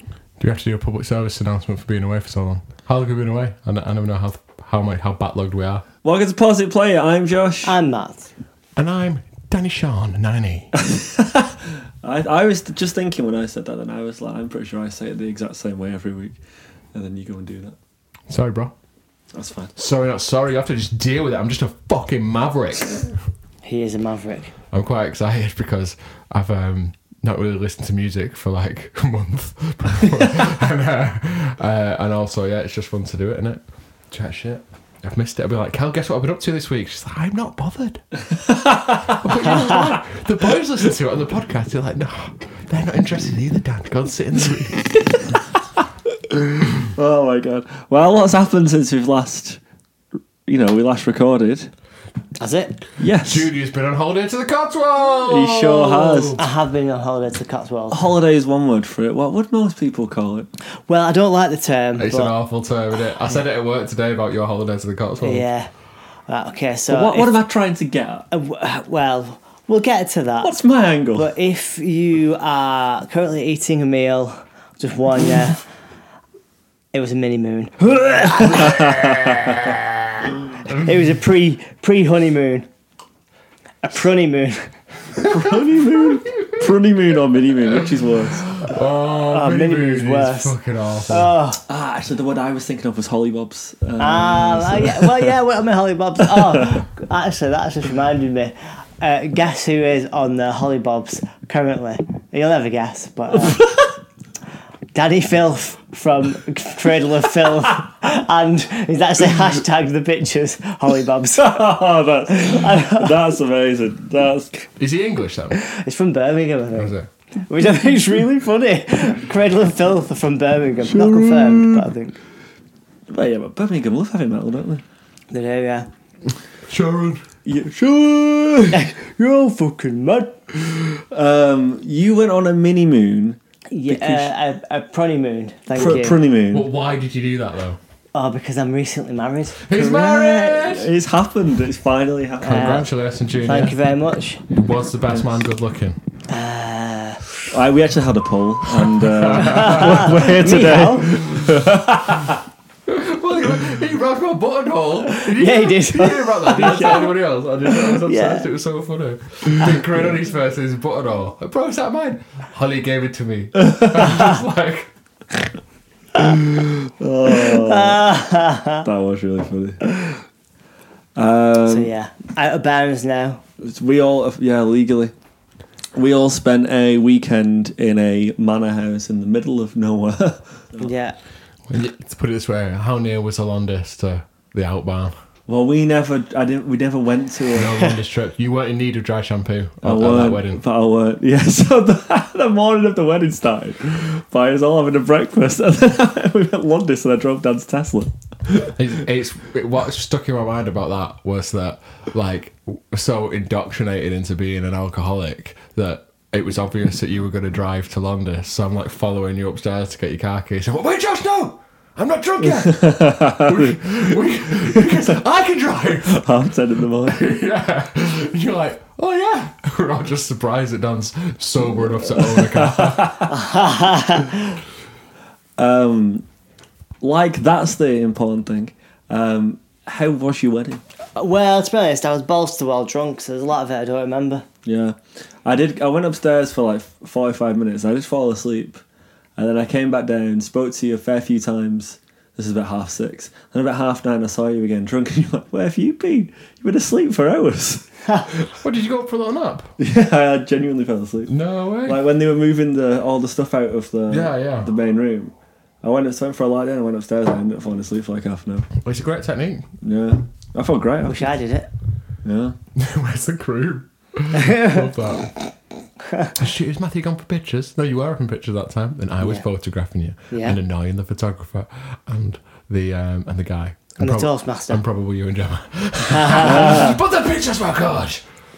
we have to do a public service announcement for being away for so long? How long have we been away? I, n- I never know how how much, how backlogged we are. Welcome to Positive Player. I'm Josh. I'm Matt. And I'm Danny Sean, 90. I, I was just thinking when I said that, and I was like, I'm pretty sure I say it the exact same way every week, and then you go and do that. sorry, bro. That's fine. Sorry, not sorry. You have to just deal with it. I'm just a fucking maverick. He is a maverick. I'm quite excited because I've um, not really listened to music for like a month. and, uh, uh, and also, yeah, it's just fun to do it, isn't it? Chat shit. I've missed it. I'll be like, Cal, guess what I've been up to this week? She's like, I'm not bothered. But you know what? The boys listen to it on the podcast. They're like, no, they're not interested either, Dan. Go and sit in the room. Oh my god. Well, what's happened since we've last, you know, we last recorded? That's it. Yes. Judy's been on holiday to the Cotswolds. He sure has. I have been on holiday to the Oh. Cotswolds. Holiday is one word for it. What would most people call it? Well, I don't like the term. It's an but awful term, isn't it? I said it at work today about your holiday to the Cotswolds. yeah. Right, okay, so. what, what if- am I trying to get at? uh, w- uh, well, we'll get to that. What's my angle? But if you are currently eating a meal, just warn you, it was a mini moon. it was a pre pre honeymoon, a prunny moon. honeymoon? honeymoon or mini moon? Which is worse? Oh, Oh, mini mini-moon's moon worse. is fucking awful. Ah, actually, the word I was thinking of was hollybobs. Um, Ah, well, yeah, well, yeah, what am I, Holly Bobs? Oh, actually, that just reminded me. Uh, guess who is on the Holly Bobs currently? You'll never guess, but. Uh, Danny Filth from Cradle of Filth, and he's actually hashtagged the pictures Holly Bobs. oh, that's, that's amazing. That's Is he English then? It's from Birmingham, I Or is think. it? Which I think is really funny. Cradle of Filth are from Birmingham. Not confirmed, but I think Well, yeah, but Birmingham love heavy metal, don't they? they do, yeah. Sharon. Yeah, sure. You're all fucking mad. um, you went on a mini moon, Yeah, uh, a, a pruny moon. Thank pr- you. pruny moon. Well, why did you do that though? Oh, because I'm recently married. He's married. It's happened. It's finally happened. Congratulations, Junior. Thank you very much. Was the best man good looking? Uh, I, we actually had a poll, and uh, we're, we're here today. meow. well, he, he robbed my buttonhole. Did you- Yeah, he did. You didn't rob that. Did you tell anybody else? I didn't. I was obsessed. Yeah. It was so funny. Growing on his first his buttonhole. Like, Bro, is that mine? Holly gave it to me. I was just like, That was really funny. Um, so yeah, out of bounds now. We all, yeah, legally, we all spent a weekend in a manor house in the middle of nowhere. Yeah. Well, yeah, to put it this way, how near was Hollandis to the outbound? well, we never, I didn't, we never went to it. Hollandis trip. You weren't in need of dry shampoo at, I at weren't, that wedding. But I weren't. Yeah, so the, the morning of the wedding started by us all having a breakfast. And then we went Londis and I drove down to Tesla. It's, it's it, what stuck in my mind about that was that like w- so indoctrinated into being an alcoholic that it was obvious that you were going to drive to London. So I'm like following you upstairs to get your car keys. I'm like, wait, Josh, no. I'm not drunk yet. we, we, because I can drive. Half ten in the morning. Yeah. And you're like, oh yeah. We're all just surprised that Dan's sober enough to own a car. Like, that's the important thing. Um, how was your wedding? Well, to be honest, I was bolster well drunk, so there's a lot of it I don't remember. Yeah. I did, I went upstairs for like 45 minutes. I just fall asleep. And then I came back down, spoke to you a fair few times. This is about half six. Then about half nine, I saw you again drunk, and you're like, "Where have you been? You've been asleep for hours." what did you go up for a little nap? yeah, I genuinely fell asleep. No way. like when they were moving the all the stuff out of the Yeah, yeah. the main room. I went up, went for a light down. I went upstairs. and I ended up falling asleep for like half an hour. Well, it's a great technique. Yeah, I felt great. Wish actually. I did it. Yeah, Where's the crew? Love that. Shoot, is Matthew gone for pictures? No, you were up in pictures that time, and I was Yeah. photographing you Yeah. and annoying the photographer and the um, and the guy And the prob- Toastmaster. and probably you and Gemma. but the pictures were good.